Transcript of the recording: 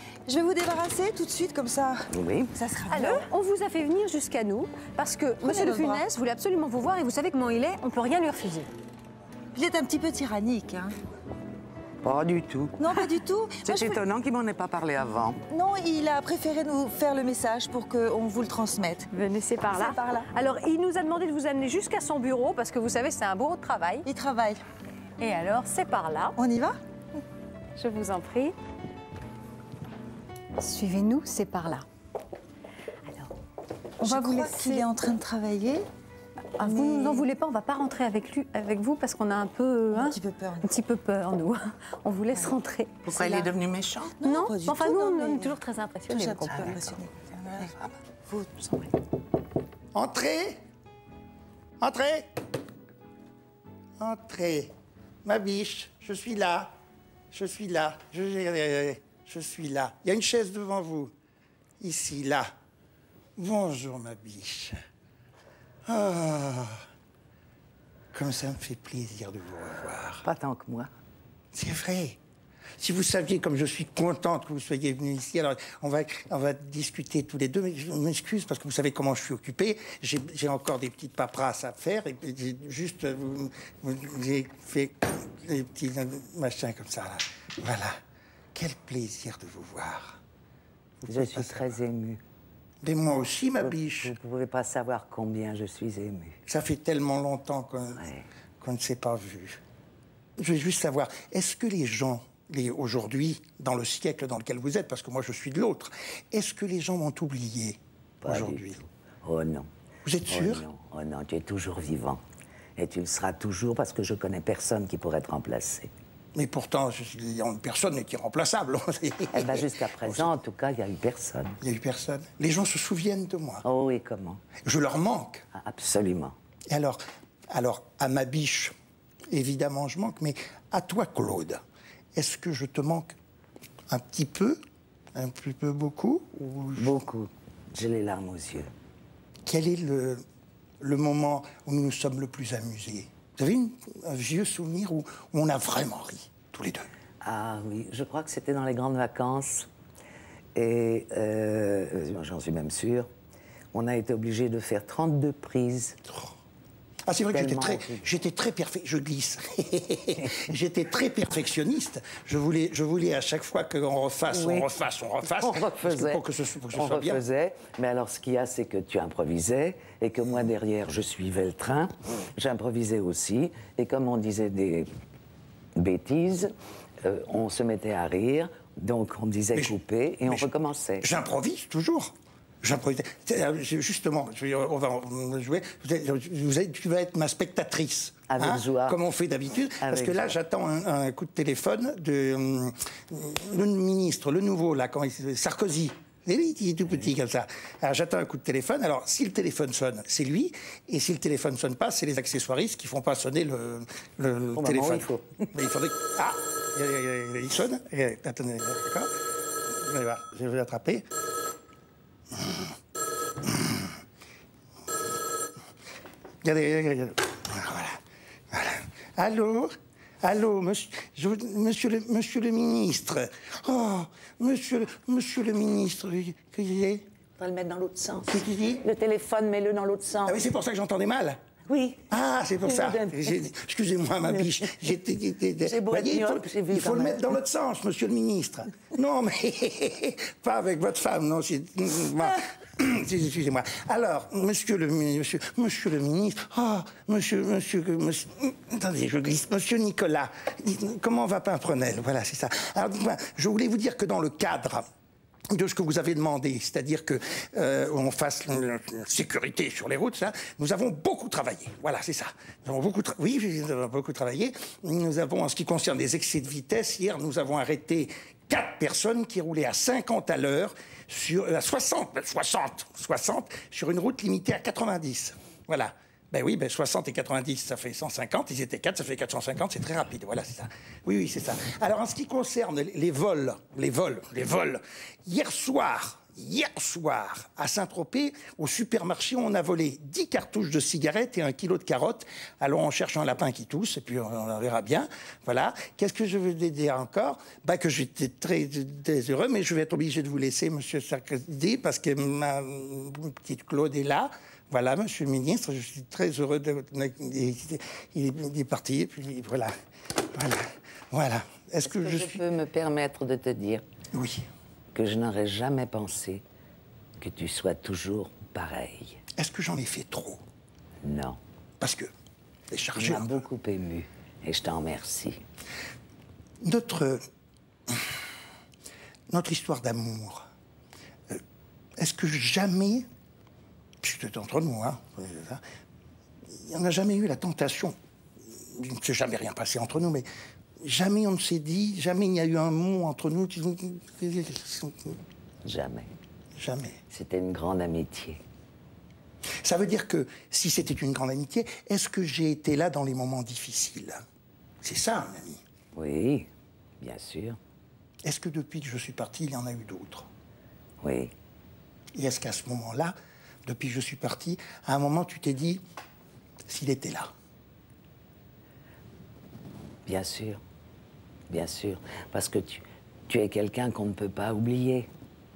Je vais vous débarrasser tout de suite comme ça. Oui. Ça sera Alors, mieux. on vous a fait venir jusqu'à nous parce que Monsieur de le bras. Funès voulait absolument vous voir et vous savez comment il est, on peut rien lui refuser. Il est un petit peu tyrannique. hein. Pas du tout. Non, pas du tout. C'est étonnant qu'il m'en ait pas parlé avant. Non, il a préféré nous faire le message pour qu'on vous le transmette. Venez, c'est par là. C'est par là. Alors, il nous a demandé de vous amener jusqu'à son bureau parce que vous savez, c'est un bureau de travail. Il travaille. Et alors, c'est par là. On y va? Je vous en prie. Suivez-nous, c'est par là. Alors, on Je va vous crois laisser. qu'il est en train de travailler. Ah, vous n'en voulez pas, on va pas rentrer avec lui, avec vous parce qu'on a un peu, Un hein, petit peu peur. un petit peu peur nous. On vous laisse rentrer. Pourquoi C'est il est devenu méchant? Non, pas du enfin tout, nous, non, on mais- est toujours très impressionnés. Toujours vous un petit peu comprenez. impressionné. Ah, Vous, Entrez Entrez Entrez Ma biche, je suis là. Je suis là. Je, je suis là. Il y a une chaise devant vous. Ici, là. Bonjour, ma biche. Ah Comme ça me fait plaisir de vous revoir. Pas tant que moi. C'est vrai. Si vous saviez comme je suis contente que vous soyez venu ici, alors on va, on va discuter tous les deux, mais je m'excuse parce que vous savez comment je suis occupé. J'ai encore des petites paperasses à faire et juste, euh, j'ai fait des petits machins comme ça. Là. Voilà. Quel plaisir de vous voir. Vous Je suis très émue. Mais moi aussi, ma biche. Vous ne pouvez pas savoir combien je suis émue. Ça fait tellement longtemps qu'on Ouais. ne s'est pas vu. Je veux juste savoir, est-ce que les gens, les, aujourd'hui, dans le siècle dans lequel vous êtes, parce que moi je suis de l'autre, est-ce que les gens m'ont oublié aujourd'hui? Oh non. Vous êtes sûr? Oh non, oh non, tu es toujours vivant. Et tu le seras toujours parce que je connais personne qui pourrait te remplacer. Mais pourtant, je suis- il y a personne n'est irremplaçable. Eh ben, jusqu'à présent, en tout cas, il n'y a eu personne. Il n'y a eu personne. Les gens se souviennent de moi. Oh, et comment? Je leur manque. Ah, Absolument. Et alors, alors, à ma biche, évidemment, je manque, mais à toi, Claude, est-ce que je te manque un petit peu, un petit peu beaucoup ou Beaucoup. J'ai les larmes aux yeux. Quel est le, le moment où nous nous sommes le plus amusés? Vous avez une- un vieux souvenir où, où on a vraiment ri, tous les deux? Ah oui, je crois que c'était dans les grandes vacances. Et euh, j'en suis même sûre. On a été obligé de faire 32 prises. Ah, c'est vrai que j'étais très, j'étais très perfect, je glisse. j'étais très perfectionniste. Je voulais, je voulais à chaque fois qu'on refasse, Oui. on refasse, on refasse. On que refaisait. Pour que ce, pour que ce on soit bien. refaisait. Mais alors, ce qu'il y a, c'est que tu improvisais et que moi, derrière, je suivais le train. J'improvisais aussi. Et comme on disait des bêtises, euh, on se mettait à rire. Donc, on disait couper et on recommençait. J'improvise toujours. Euh, Justement, on va jouer. Vous êtes- tu vas être ma spectatrice. hein, Avec joie. Comme on fait d'habitude. Parce que là, j'attends un, un coup de téléphone de hum, le ministre, le nouveau, là, comment il Sarkozy. Et il est tout petit comme ça. Alors j'attends un coup de téléphone. Alors si le téléphone sonne, c'est lui. Et si le téléphone sonne pas, c'est les accessoiristes qui font pas sonner le, le où téléphone. il faut. Mais il faudrait. Ah il, sonne. Et- attendez, d'accord je vais l'attraper. Regardez, regardez, regardez. Voilà. voilà. Allô? Allô, monsieur, je vous- monsieur, le, monsieur le ministre. Oh, monsieur, le- monsieur le ministre. Que est On va le mettre dans l'autre sens. Dit Le téléphone, mets-le dans l'autre sens. Ah oui, c'est pour ça que j'entendais mal. Oui. Ah, c'est pour ça. Excusez-moi, ma biche. J'étais- il faut, vu il faut le même. mettre dans l'autre sens, monsieur le ministre. Non, mais pas avec votre femme, non. Excusez-moi. Alors, monsieur le, monsieur, monsieur le ministre, ah, monsieur, monsieur, monsieur, attendez, je glisse, monsieur Nicolas, comment va Pimprenel? Voilà, c'est ça. Alors, je voulais vous dire que dans le cadre de ce que vous avez demandé, c'est-à-dire que euh, on fasse la sécurité sur les routes, ça, nous avons beaucoup travaillé. Voilà, c'est ça. Nous avons beaucoup, oui, nous avons beaucoup travaillé. Nous avons, en ce qui concerne les excès de vitesse, hier, nous avons arrêté quatre personnes qui roulaient à 50 à l'heure sur à 60, 60, 60 sur une route limitée à 90. Voilà. Ben oui, ben 60 et 90, ça fait 150. Ils étaient 4, ça fait 450. C'est très rapide. Voilà, c'est ça. Oui, oui, c'est ça. Alors, en ce qui concerne les vols, les vols, les vols, hier soir, hier soir, à Saint-Tropez, au supermarché, on a volé 10 cartouches de cigarettes et un kilo de carottes. Alors on cherche un lapin qui tousse, et puis on, on verra bien. Voilà. Qu'est-ce que je veux dire encore? Bah, Que j'étais très, très heureux, mais je vais être obligé de vous laisser, monsieur Sarkozy, parce que ma petite Claude est là. Voilà, monsieur le ministre, je suis très heureux de. Il est, parti, et puis voilà. Voilà. Voilà. Est-ce que, Que je je suis. peux me permettre de te dire Oui. Que je n'aurais jamais pensé que tu sois toujours pareil. Est-ce que j'en ai fait trop? Non. Parce que. Les Tu chargés. m'as beaucoup ému et je t'en remercie. Notre. Notre histoire d'amour. euh, Est-ce que jamais. C'est entre nous, hein. Il n'y en a jamais eu la tentation. Il ne s'est jamais rien passé entre nous, mais jamais on ne s'est dit, jamais il n'y a eu un mot entre nous. Jamais. Jamais. C'était une grande amitié. Ça veut dire que si c'était une grande amitié, est-ce que j'ai été là dans les moments difficiles? C'est ça, un ami. Oui, bien sûr. Est-ce que depuis que je suis parti, il y en a eu d'autres? Oui. Et est-ce qu'à ce moment-là, depuis que je suis parti, à un moment, tu t'es dit, s'il était là? Bien sûr, bien sûr, parce que tu, tu es quelqu'un qu'on ne peut pas oublier.